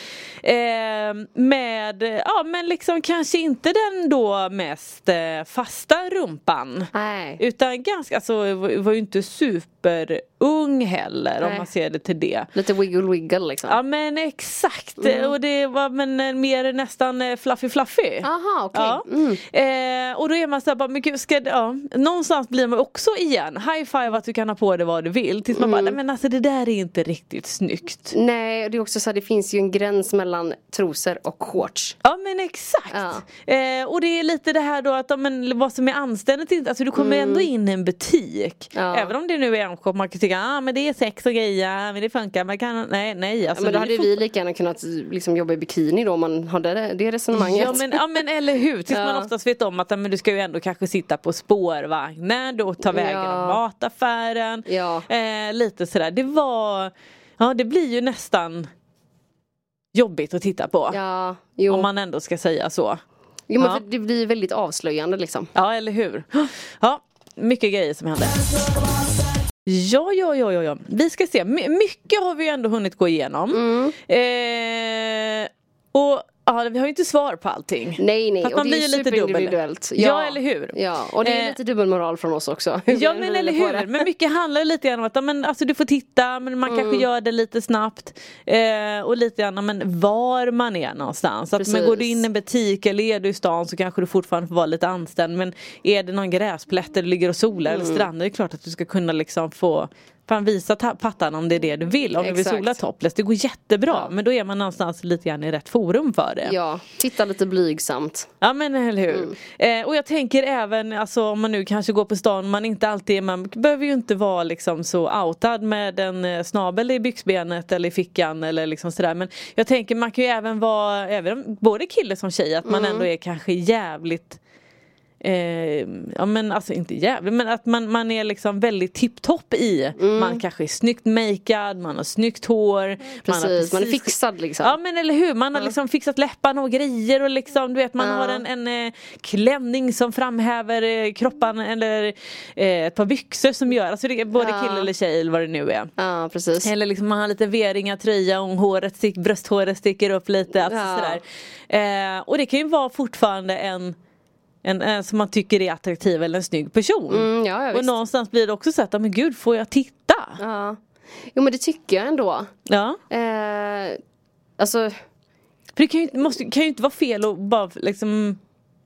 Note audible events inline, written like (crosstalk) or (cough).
Eh, med, ja men liksom kanske inte den då mest eh, fasta rumpan. Nej. Utan ganska, alltså var var ju inte superung heller om Nej. man ser det till det. Lite wiggle wiggle liksom. Ja men exakt Mm. och det var men, eh, mer nästan eh, fluffy fluffy. Aha, okej. Ja. Mm. Eh, och då är man såhär, bara, men gud, ska, det- ja. någonstans blir man också igen, high five att du kan ha på dig vad du vill Mm. tills man bara, nej men alltså det där är inte riktigt snyggt. Nej, det är också så här, det finns ju en gräns mellan trosor och shorts. Ja men exakt! Eh, och det är lite det här då att ja, men, vad som är anständigt, inte- alltså du kommer ändå in i en butik. Mm. Ja. Även om det nu är M-shop, man kan tycka ah, men det är sex och grejer, men det funkar, man kan, nej nej. Ja, Alltså, men det då är hade fort- vi lika gärna kunnat liksom, jobba i bikini då om man hade det, det resonemanget. Ja men, ja men eller hur, tills Ja. man oftast vet om att ja, men du ska ju ändå kanske sitta på spårvagnen och ta vägen Ja. om mataffären. Ja. Eh, lite sådär, det var, ja det blir ju nästan jobbigt att titta på. Ja, jo. Om man ändå ska säga så. jo men Ja. För det blir väldigt avslöjande liksom. Ja, eller hur? Ja, mycket grejer som hände. Ja, ja, ja, ja, ja. Vi ska se. My- mycket har vi ju ändå hunnit gå igenom. Mm. Eh, och ja, vi har ju inte svar på allting. Nej, nej. Fast och man det blir är ju ju lite dubbel. superindividuellt. Ja, eller hur? Ja, och det är Eh, lite dubbelmoral från oss också. (laughs) (laughs) Ja men eller hur, men mycket handlar ju lite grann om att ja, men, alltså, du får titta men man kanske Mm. gör det lite snabbt eh, och lite grann om, men, var man är någonstans. Att, men, går du in i en butik eller är du i stan så kanske du fortfarande får vara lite Mm. anställd men är det någon gräsplätt där du ligger och solar eller strandar det är klart att du ska kunna liksom få fan visa ta- pattan om det är det du vill. Om du vill Exakt. sola topless, det går jättebra. Men då är man någonstans lite grann i rätt forum för det. Ja, titta lite blygsamt. Ja men eller hur. Mm. Eh, och jag tänker även alltså, om man nu kanske går på stan, man inte alltid är, man behöver ju inte vara liksom så outad med en eh, snabel i byxbenet eller i fickan eller liksom sådär. Men jag tänker man kan ju även vara, även, om- både kille som tjej, att man Mm. ändå är kanske jävligt Eh, ja men alltså inte jävligt men att man, man är liksom väldigt tipptopp i Mm. Man kanske är snyggt makead, man har snyggt hår Precis, man, är precis- fixad liksom. Ja men eller hur, man har liksom fixat läpparna och grejer och liksom du vet man Ja. har en, en eh, klänning som framhäver eh, kroppen eller eh, ett par byxor som gör, alltså det är både Ja. kille eller tjej eller vad det nu är. Ja, precis. Eller liksom man har lite V-ringar tröja och håret stick, brösthåret sticker upp lite. Alltså Ja. sådär. Eh, och det kan ju vara fortfarande en, en, en som man tycker är attraktiv eller en snygg person. Mm, ja, ja, och visst. någonstans blir det också så att, "Ja, men gud får jag titta? Ja. Jo men det tycker jag ändå. Ja. Eh, alltså, Typ För det kan ju, inte- måste, kan ju inte vara fel att bara liksom